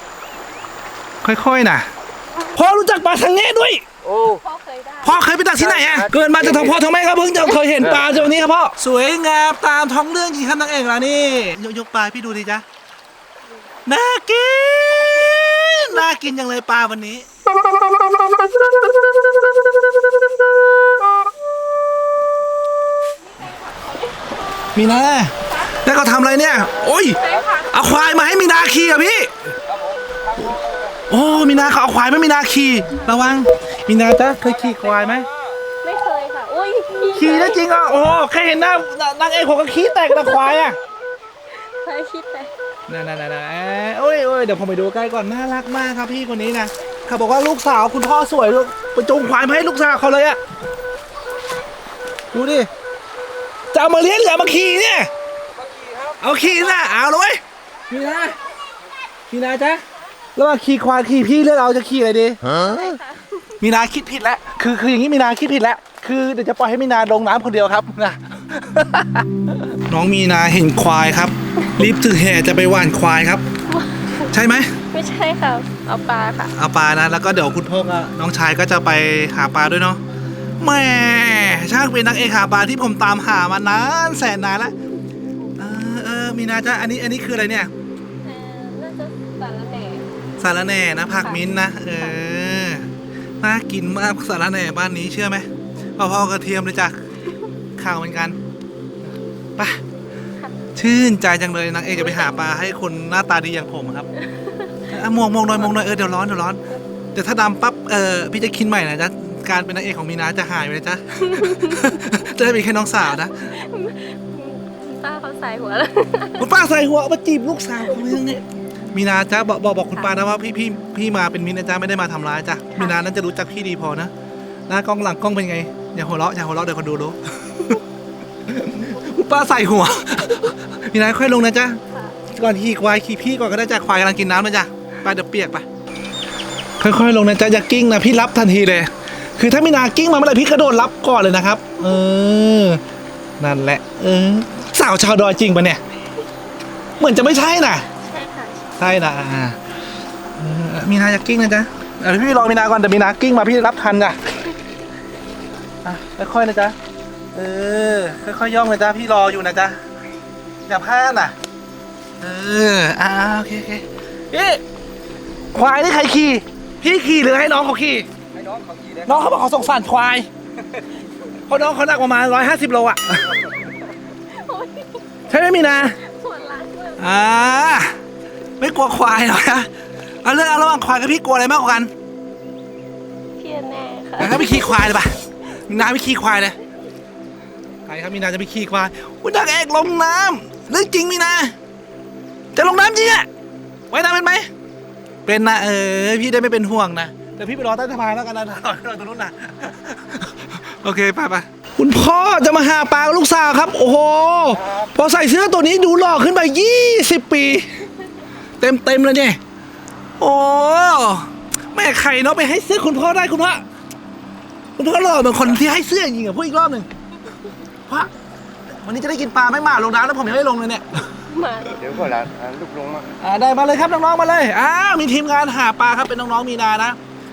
ค่อยๆนะพ่อรู้จักปลาทังเง่ด้วย โอ้ พ่อเคยได้ พ่อเคยไปตักที่ไหนอะเกิดมาจากท้องพ่อท้องแม่ครับเพิ่งจะเคยเห็นปลาจากวันนี้ครับพ่อ สวยงามตามท้องเรื่องจริงครับนางเอกแล้วนี่ยกยกปลาให้พี่ดูดิจ๊ะน่ากินน่ากินจังเลยปลาวันนี้ มีนาแล้วเขาทำอะไรเนี่ย โอ้ย เอาควายมาให้มีนาขี่อะพี่ โอ้ มีนาเขาเอาควายไม่มีนาขี่ ระวัง มีนาจ๊ะเคยขี่ควายไหม ไม่เคยค่ะ อุ้ยขี่ได้จริงอะ โอ้แค่เห็นหน้านางเอกผมก็ขี้แตกกับควายอะเคยคิดแต่นั่นนั่นนั่นโอ้ยโอ้ยเดี๋ยวผมไปดูใกล้ก่อน น่ารักมากครับพี่คนนี้นะ เขาบอกว่าลูกสาวคุณพ่อสวยลูกไปจงควายมาให้ลูกสาวเขาเลยอะดูดิจะเอามาเลี้ยงหรือเอามาขี่เนี่ยเอาขี่นะเอาเลยมีนามีนาจ๊ะระหว่าขี่ควายขี่พี่เลือกเอาจะขี่อะไรดีมีนาคิดผิดแล้วคือคืออย่างนี้มีนาคิดผิดแล้วคือเดี๋ยวจะปล่อยให้มีนาลงน้ำคนเดียวครับนะน้องมีนาเห็นควายครับ รีบถือแห่จะไปหว่านควายครับ ใช่ไหม ไม่ใช่ค่ะ เอาปลาค่ะ เอาปลานะ แล้วก็เดี๋ยวคุณพ่อกับน้องชายก็จะไปหาปลาด้วยเนาะแหม่ช่างเป็นนักเอกหาปลาที่ผมตามหามานานแสนนานแล้วเออเออมีนาจ้ะอันนี้อันนี้คืออะไรเนี่ยเอ่อน่าจะสารแหน่สาระแหน่นะผักมิ้นท์นะเออน่ากินมากสาระแหน่บ้านนี้เชื่อไหมพอๆกระเทียมเลยจ้ะข้าวเหมือนกันไปชื่นใจจังเลยนางเอกจะไปหาปลาให้คนหน้าตาดีอย่างผมครับ อะมองมองหน่อยมองหน่อยเออเดี๋ยวร้อนเดี๋ยวร้อนเดี๋ยวถ้าดำปั๊บเออพี่จะคิดใหม่นะจ๊ะการเป็นนางเอกของมีนาจะหายไปนะจ๊ะจะได้เป็นแค่น้องสาวนะป้าเขาใส่หัวแล้วคุณป้าใส่หัวเอามาจีบลูกสาวเขาเรื่องนี้มีนาจ้าบอกบอกบอกคุณป้านะว่าพี่พี่พี่มาเป็นมิตรนะจ้าไม่ได้มาทำร้ายจ้ะมีนานั้นจะรู้จักพี่ดีพอนะหน้ากล้องหลังกล้องเป็นไงอย่าหัวเราะอย่าหัวเราะเดี๋ยวคนดูรู้คุณป้าใส่หัว มีนาค่อยลงนะจ้าก่อนขี่ควายขี่พี่ก่อนก็ได้จ้ะควายกำลังกินน้ำนะจ้ะ ไปเดี๋ยวเปียกไปค่อยๆลงนะจ้ะอย่ากิ้งนะพี่รับทันทีเลย คือถ้ามีนากิ้งมาเมื่อไหร่พี่กระโดดรับก่อนเลยนะครับ เออ นั่นแหละ เออ สาวชาวดอยจริงปะเนี่ย เหมือนจะไม่ใช่น่ะ ใช่ค่ะใช่นะอ่าเออมีนาอยากกิ้งนะจ๊ะเดี๋ยวพี่รอมีนาก่อนเดี๋ยวมีนากิ้งมาพี่รับทันจ้ะอะค่อยๆนะจ๊ะ เออ ค่อยๆย่องนะจ๊ะพี่รออยู่นะจ๊ะอย่าพลาดน่ะ เออ อ่าโอเคโอเคพี่ ควายนี่ใครขี่ พี่ขี่หรือให้น้องเขาขี่ ให้น้องเขาขี่ได้น้องเขาบอกเขาสงสารควาย เพราะน้องเขาหนักประมาณร้อยห้าสิบโลอะโอ้ยใช่ไหมมีนาส่วนล้างด้วยอ่า ไม่กลัวควายหรอกนะเอาเรื่องเอาระหว่างควายกับพี่กลัวอะไรมากกว่ากันเพียแน่ค่ะงั้นก็ไปขี่ควายเลยป่ะมีนาไปขี่ควายเลยไปครับมีนาจะไปขี่ควายอุ้ยนางเอกลงน้ำเรื่องจริงมีนา จะลงน้ำจริงอะไว้น้ำเป็นไหม เป็นนะเออพี่ได้ไม่เป็นห่วงนะแต่พี่ไปรอใต้สะพานแล้วกันนะรอตรงนู้นนะโอเคไปไปคุณพ่อจะมาหาปลาลูกสาวครับ โอ้โหพอใส่เสื้อตัวนี้ดูหล่อขึ้นไป20 ปี เต็มเต็มเลยเนี่ยโอ้แม่ไข่เนาะไปให้เสื้อคุณพ่อได้คุณพ่อคุณพ่อหล่อเหมือนคนที่ให้เสื้อจริงอะพูดอีกรอบหนึ่งพ่อวันนี้จะได้กินปลาไม่หมาลงน้ำแล้วผมยังไม่ลงเลยเนี่ย มาเดี๋ยวก็หลานลูกลงมาอ่าได้มาเลยครับน้องๆมาเลยอ้าวมีทีมงานหาปลาครับเป็นน้องๆมีนานะ